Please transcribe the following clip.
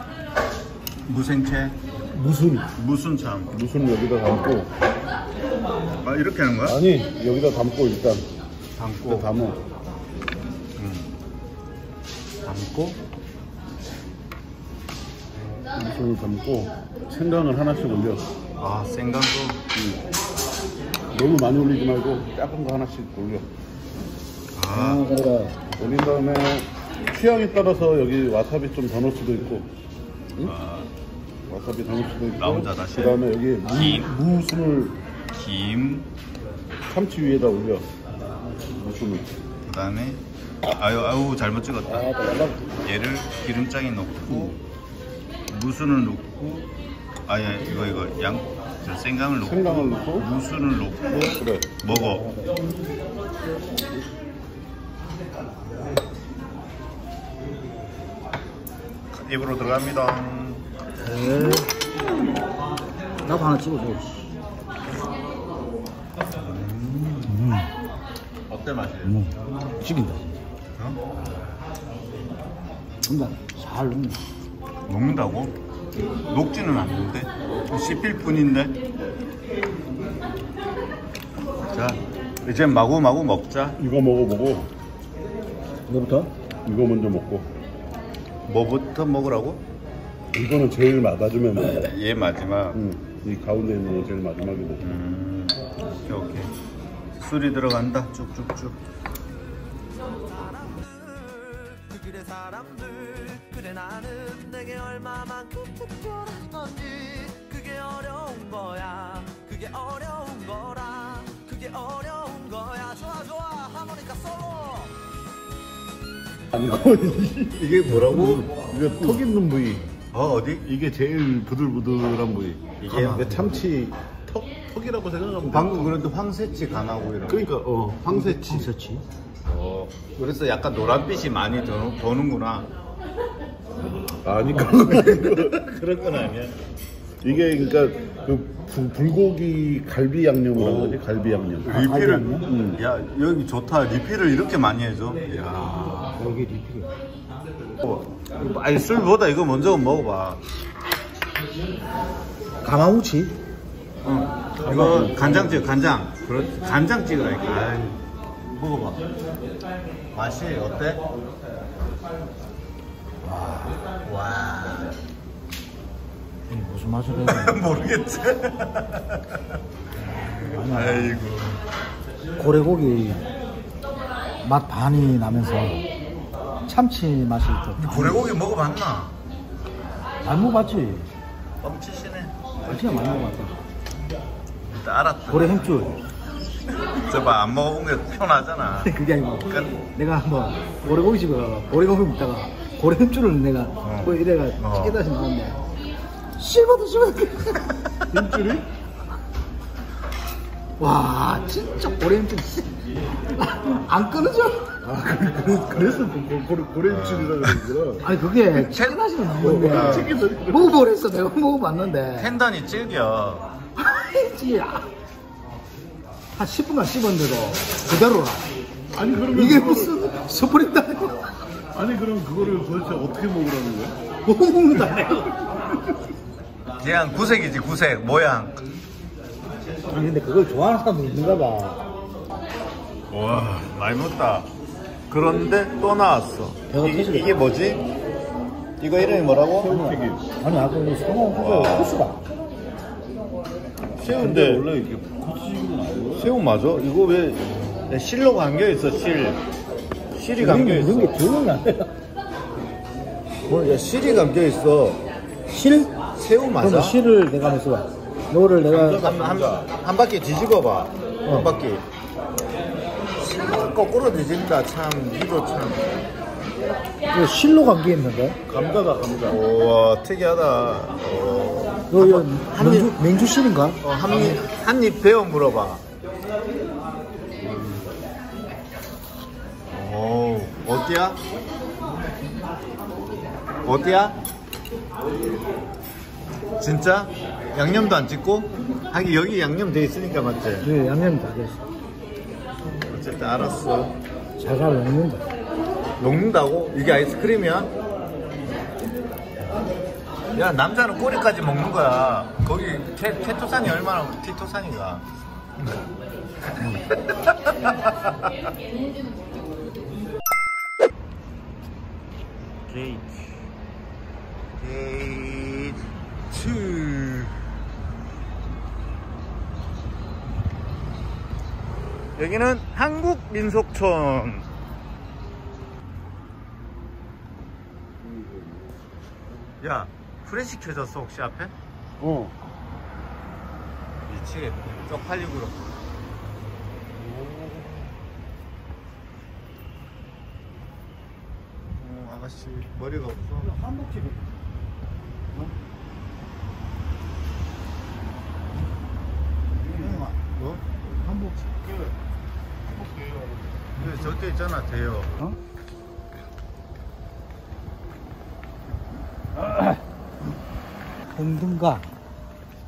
무생채, 무순 무순 참. 무순 여기다 담고 아 이렇게 하는 거야? 아니 여기다 담고 일단 담고 담어. 담고 무순을 담고 생강을 하나씩 올려. 아 생강도 너무 많이 올리지 말고 작은 거 하나씩 올려. 아 아, 그래. 올린 다음에 취향에 따라서 여기 와사비 좀 더 넣을 수도 있고. 응? 아, 와사비 더 넣을 수도 있고. 나온다, 다시. 그 다음에 여기 무, 김. 무순을 김 참치 위에다 올려. 무순을. 그 다음에 아유 아유 잘못 찍었다. 얘를 기름장에 넣고 무순을 넣고 아야 이거 이거 양 저 생강을 넣고 생강을 넣고 무순을 넣고 그래. 먹어. 입으로 들어갑니다. 에이. 나도 하나 찍어줘. 어때 맛이? 음. 죽인다. 어? 근데 잘 녹는다. 녹는다고? 녹지는 않는데 씹힐 뿐인데. 자 이제 마구마구 먹자. 이거 먹어보고 너부터? 이거 먼저 먹고 뭐부터 먹으라고? 이거는 제일 맞아주면 돼. 얘 마지막. 응. 이 가운데 있는 거 제일 마지막에 먹고. 음, 오케이 오케이. 술이 들어간다. 쭉쭉쭉. 그 길의 사람들 그래 나는 내게 얼마만큼 특별한 건지 그게 어려운 거야 그게 어려운 거라 그게 어려운 거야 좋아 좋아 하모니카 솔로 아니 이게 뭐라고? 이거 턱 있는 부위. 어 어디? 이게 제일 부들부들한 부위. 이게 이게 참치 턱 턱이라고 생각하면 돼. 방금 그런데 황새치 간하고 이런. 거. 그러니까 어 황새치. 황새치. 어, 그래서 약간 노란빛이 많이 도, 도는구나. 아니 그런 건 아니야. 이게 그러니까 그 부- 불고기 갈비 양념이라고 하지 갈비 양념. 리필을. 음. 야 여기 좋다. 리필을 이렇게 많이 해줘. 야. 여기 리필이. 어, 아니 술보다 이거 먼저 먹어봐. 가마우치? 이거 간장 찍어 간장. 그렇 간장 찍으라니까. 아이, 먹어봐. 맛이 어때? 와. 이게 무슨 맛을 해야 모르겠지. 아이고. 고래고기 맛 반이 나면서 참치 맛이 또. 고래고기 먹어봤나? 안 먹어봤지? 뻥치시네. 진짜 많이 먹어봤다. 일단 알았다. 고래 햄줄. 저봐 안 먹어본 게 편하잖아. 그게 아니고 그- 내가 한번 고래고기 집에 고래고기 먹다가 고래 햄줄을 내가 뭐 이래가 어. 찌개다시 먹었는 데 씹어도 씹어도 햄줄을? 와 진짜 고래 씨. 안 끊어져 아 그래, 그래서 고래 고래찜이라고 그러구나. 아니 그게 찌개다시 먹는데 먹어보랬어 내가 먹어봤는데 텐단이 질겨. 찌개 한 10분간 씹었는데도 그대로라 아니 그러면 이게 그거를- 무슨 스프링다 아니 그럼 그거를 도대체 어떻게 먹으라는 거야? 못 먹는다 내가 그냥 구색이지 구색 모양. 아니 근데 그걸 좋아하는 사람도 있는가 봐. 와 많이 먹다. 그런데 또 나왔어. 배가 이게. 이게 뭐지? 이거 이름이 뭐라고? 튀김. 아니 아까 이 상어 후배 코스가 근데 원래 이렇게 코치식은 아니고. 새우 맞아? 이거 왜 실로 감겨 있어 실? 실이 감겨 이런. 게 적응이 안 돼. 뭐 야, 실이 감겨 있어. 실? 새우 맞아? 그럼 실을 내가 한번 써봐. 너를 내가 한, 한, 한 바퀴 뒤집어봐. 한 바퀴. 참 거꾸로 뒤진다. 참, 니도 참. 이거 실로 감기 있는데? 감자다 감자. 우와 특이하다. 어, 이거, 이거 한 맹주, 맹주 실인가? 어, 한입 한입 배워 물어봐. 오 어디야? 어디야? 진짜? 양념도 안 찍고? 하긴 여기 양념 돼 있으니까 맞지? 네, 양념이 다 됐어. 어쨌든 알았어. 잘 살아 먹는다. 먹는다고? 이게 아이스크림이야? 야 남자는 꼬리까지 먹는 거야. 거기 테, 테토산이 얼마나 티토산이가. 게이트 게이트 여기는 한국민속촌. 야 프레시 켜졌어 혹시 앞에? 어. 미치겠네. 쪽팔리고 그렇고 어, 아가씨 머리가 없어. 한복집이. 뭐? 여기 저때 있잖아 대여 어? 홍등가.